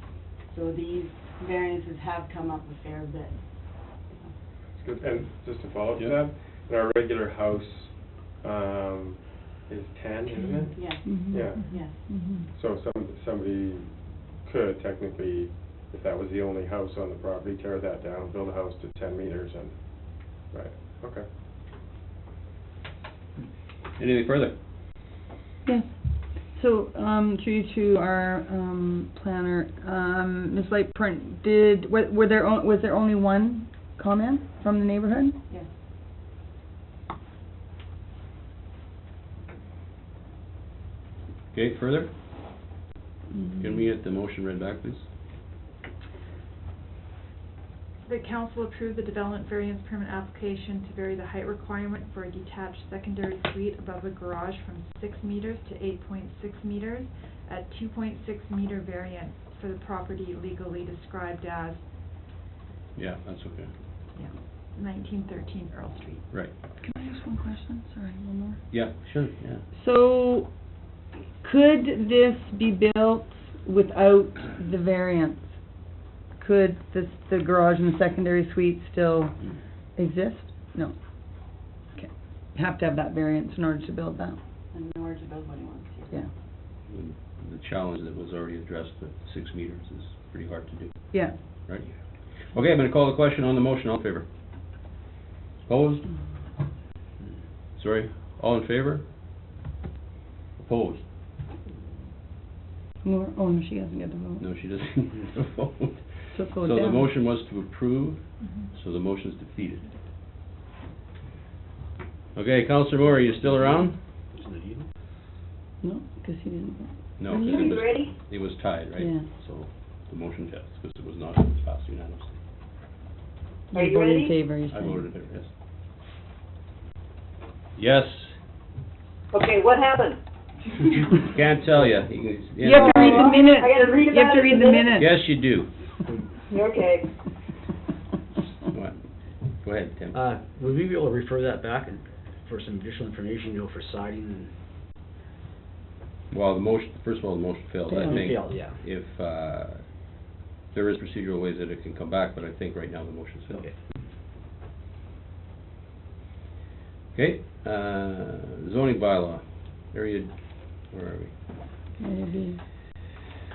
So these variances have come up a fair bit. It's good. And just to follow up to Yeah. that, and our regular house, um, is ten, isn't it? Yes, Mm-hmm. Yeah. yes. So some, somebody could technically, if that was the only house on the property, tear that down, build a house to ten meters and, right, okay. Anything further? Yeah. So, um, through you to our, um, planner, um, Ms. Lightprint, did, were, were there, on- was there only one comment from the neighborhood? Yes. Okay, further? Mm-hmm. Can we get the motion read back, please? The council approved the development variance permit application to vary the height requirement for a detached secondary suite above a garage from six meters to eight point six meters at two point six meter variance for the property legally described as Yeah, that's okay. nineteen thirteen Earl Street. Right. Can I ask one question? Sorry, one more. Yeah, sure, yeah. So, could this be built without the variance? Could this, the garage and the secondary suite still exist? No. Okay. Have to have that variance in order to build that, And in order to build what he wants to. yeah. And The challenge that was already addressed, the six meters, is pretty hard to do, Yeah. right? Okay, I'm gonna call the question on the motion, all in favor? Opposed? Sorry, all in favor? Opposed? Nor- Oh, no, she doesn't get the vote. No, she doesn't need to vote. So go So the down. Mm-hmm. motion was to approve, so the motion's defeated. Okay, Counselor Moore, are you still around? No, because he didn't vote. No, Are 'cause you it was, it was tied, right? Yeah. So the motion fails, because it was not, it was passed unanimously. Are you voted in favor, you're I saying? voted in favor, yes. Yes, Okay, what happened? can't tell ya. you. can- You have to read the minutes. Oh, I gotta read You have to about it in read the the minutes. Yes, you do. Okay. Go ahead. Go ahead, Tim. Uh, would we be able to refer that back and for some additional information, you know, for siding and Well, the motion, first of all, the motion failed, I Yeah. think. Failed, yeah. If, uh, there is procedural ways that it can come back, but I think right now the motion's failed. Okay. Okay, uh, zoning bylaw, area, where are we? Maybe.